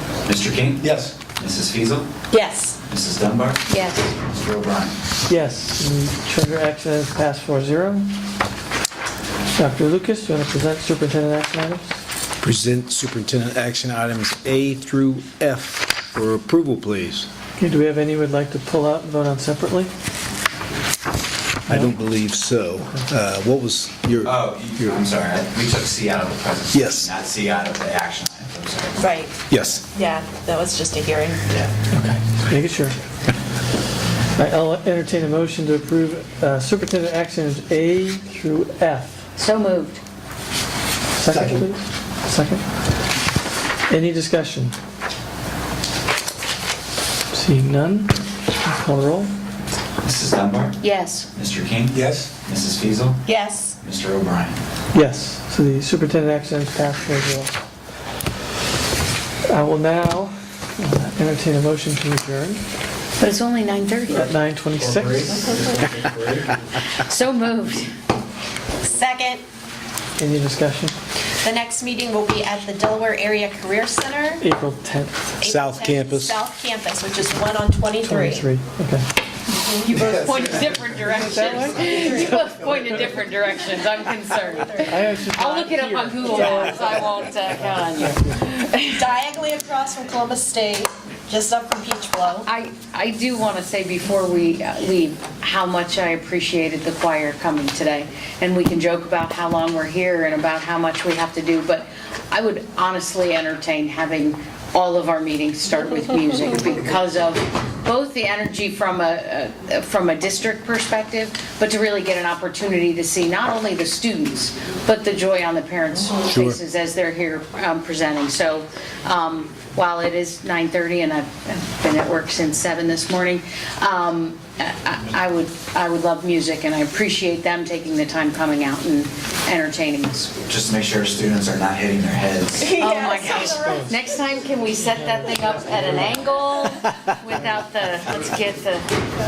Mr. King? Yes. Mrs. Feasel? yes. Mrs. Dunbar? Yes. Mr. O'Brien? Yes, and treasurer action items pass 4-0. Dr. Lucas, do you want to present superintendent action items? Present superintendent action items A through F for approval, please. Okay, do we have any we'd like to pull out and vote on separately? I don't believe so. Uh, What was your? Oh, you- your- I'm sorry, I- we took C out of the presentation. Yes. Not C out of the action items, I'm sorry. Right, Yes. yeah, that was just a hearing. Yeah. Making sure. All right, I'll entertain a motion to approve uh, superintendent actions A through F. So moved. Second, Second. please. Second. Any discussion? Seeing none, please call the roll. Mrs. Dunbar? Yes. Mr. King? Yes? Mrs. Fiesel, Yes, Mr. O'Brien? Yes, so the superintendent action items pass four zero. I will now uh, entertain a motion to adjourn But it's only at 9:30. 9:26. So moved. second. Any discussion? The next meeting will be at the Delaware Area Career Center. April 10th, April South 10th, Campus. South Campus, which is one on 23. 23, okay. You both pointed different directions. You both pointed different directions, I'm concerned. I actually I'll look it up on Google Maps, I won't uh, count on you. Diagonally across from Columbus State, just up from Peach Blow. I, I do want to say before we uh, leave, how much I appreciated the choir coming today. And we can joke about how long we're here and about how much we have to do, but I would honestly entertain having all of our meetings start with music because of both the energy from a, a- from a district perspective, but to really get an opportunity to see not only the students, but the joy on the parents' faces as they're here um, presenting. So um, while it is 9:30 and I've I've been at work since 7 this morning, um, I- I I would, I would love music and I appreciate them taking the time coming out and entertaining us. Just to make sure students are not hitting their heads. Oh, my gosh. Next time, can we set that thing up at an angle without the, let's get the,